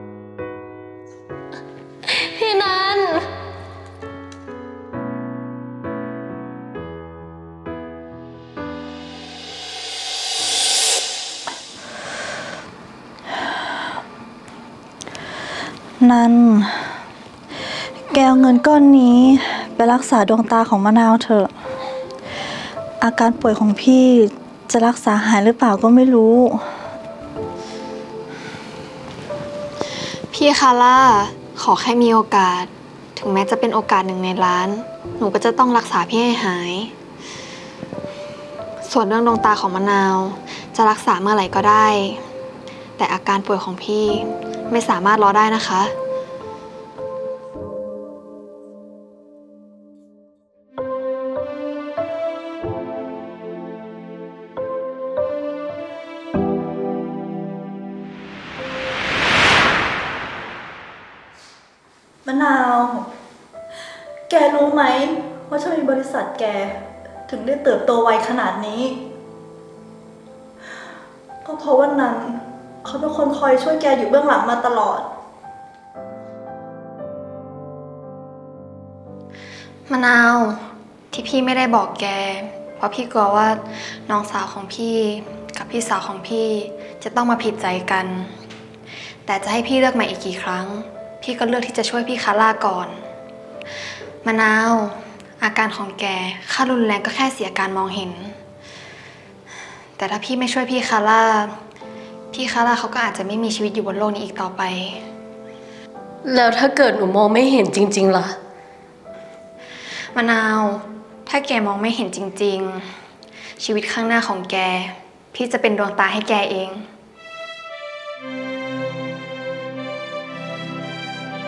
พี่นัน นัน แกเอาเงินก้อนนี้ ไปรักษาดวงตาของมะนาวเถอะ อาการป่วยของพี่จะรักษาหายหรือเปล่าก็ไม่รู้ พี่คาร่าขอแค่มีโอกาส ถึงแม้จะเป็นโอกาสหนึ่งในล้าน หนูก็จะต้องรักษาพี่ให้หาย ส่วนเรื่องดวงตาของมะนาว จะรักษาเมื่อไหร่ก็ได้ แต่อาการป่วยของพี่ ไม่สามารถรอได้นะคะ มะนาว แกรู้ไหม ว่าฉันมีบริษัทแก ถึงได้เติบโตไวขนาดนี้ ก็เพราะว่านั้น เขาเป็นคนคอยช่วยแกอยู่เบื้องหลังมาตลอด มะนาวที่พี่ไม่ได้บอกแก เพราะพี่กลัวว่าน้องสาวของพี่กับพี่สาวของพี่จะต้องมาผิดใจกัน แต่จะให้พี่เลือกมาอีกกี่ครั้ง พี่ก็เลือกที่จะช่วยพี่คาร่าก่อน มะนาว อาการของแกค่ารุนแรงก็แค่เสียการมองเห็น แต่ถ้าพี่ไม่ช่วยพี่คาร่า พี่คาร่าเขาก็อาจจะไม่มีชีวิตอยู่บนโลกนี้อีกต่อไป แล้วถ้าเกิดหนูมองไม่เห็นจริง ๆล่ะมะนาว ถ้าแกมองไม่เห็นจริง ๆ ชีวิตข้างหน้าของแก พี่จะเป็นดวงตาให้แกเอง